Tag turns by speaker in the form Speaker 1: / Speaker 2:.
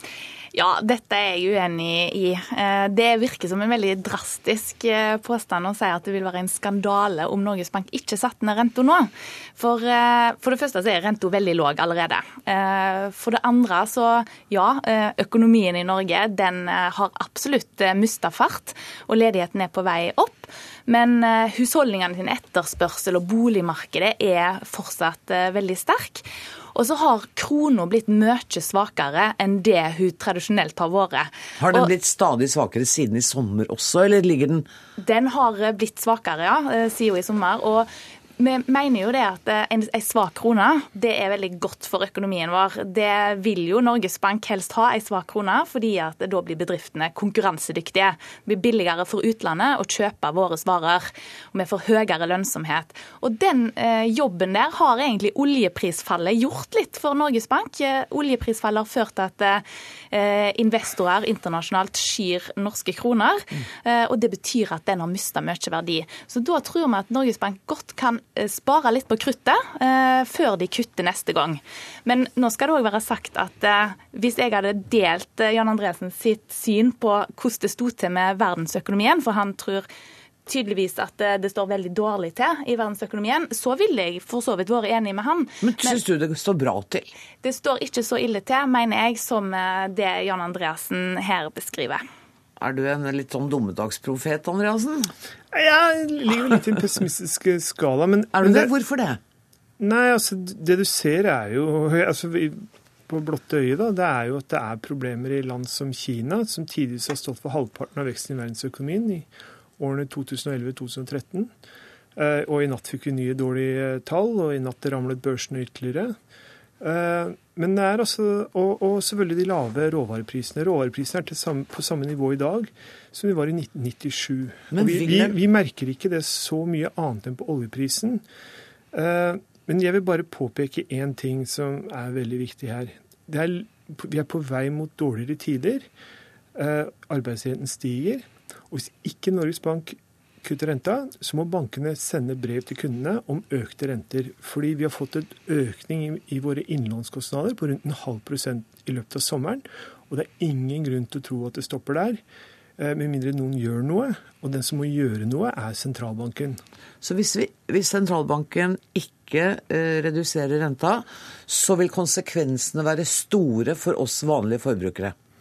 Speaker 1: Ja, dette er jeg uenig i. Eh, det virker som en veldig drastisk eh, påstand å si at det vil være en skandale om Norges Bank ikke satte ned renta nå. For, eh, for, det første så er renta veldig låg allerede. For det andre så ja, økonomien i Norge den har absolutt mista fart, og ledigheten er på vei opp. Men husholdningene sin etterspørsel og boligmarkedet er fortsatt veldig sterk. Og så har krona blitt mye svakere enn det hun tradisjonelt har vært.
Speaker 2: Har den og, blitt stadig svakere siden i sommer også, eller ligger den
Speaker 1: Den har blitt svakere, ja, sier siden i sommer. Og vi mener jo det at eh, en, en svak krone det er veldig godt for økonomien vår. Det vil jo Norges Bank helst ha, en svak krone, fordi at da blir bedriftene konkurransedyktige. Det blir billigere for utlandet å kjøpe våre varer, og vi får høyere lønnsomhet. Og Den eh, jobben der har egentlig oljeprisfallet gjort litt for Norges Bank. Eh, oljeprisfallet har ført til at eh, investorer internasjonalt skyr norske kroner, eh, og det betyr at den har mista mye verdi. Så da tror vi at Norges Bank godt kan spare litt på kruttet eh, før de kutter neste gang. Men nå skal det òg være sagt at eh, hvis jeg hadde delt eh, Jan Andresen sitt syn på hvordan det sto til med verdensøkonomien, for han tror tydeligvis at eh, det står veldig dårlig til i verdensøkonomien, så ville jeg for så vidt vært enig med han.
Speaker 2: Men syns du det står bra til?
Speaker 1: Det står ikke så ille til, mener jeg, som det Jan Andreassen her beskriver.
Speaker 2: Er du en litt sånn dommedagsprofet, Andreassen?
Speaker 3: Jeg ligger litt i den pessimistiske skala, men
Speaker 2: Er du det? Hvorfor det?
Speaker 3: Nei, altså, det du ser er jo altså, på blotte øye, da, det er jo at det er problemer i land som Kina, som tidligere har stått for halvparten av veksten i verdensøkonomien i årene 2011-2013. Eh, og i natt fikk vi nye dårlige tall, og i natt ramlet børsene ytterligere. Eh, men det er altså, og, og, selvfølgelig de lave råvareprisene. Råvareprisene er samme, på samme nivå i dag som vi var i 1997. Og vi, vi, vi, merker ikke det så mye annet enn på oljeprisen. Eh, men jeg vil bare påpeke én ting som er veldig viktig her. Er, vi er på vei mot dårligere tider. Eh, arbeidsledigheten stiger. Og hvis ikke Norges Bank kutte renta, så må bankene sende brev til kundene om økte renter. Fordi vi har fått en økning i, våre innlånskostnader på rundt en halv prosent i løpet av sommeren. Og det er ingen grunn til å tro at det stopper der. Eh, med mindre noen gjør noe. Og den som må gjøre noe, er sentralbanken.
Speaker 2: Så hvis, vi, hvis sentralbanken ikke eh, reduserer renta, så vil konsekvensene være store for oss vanlige forbrukere?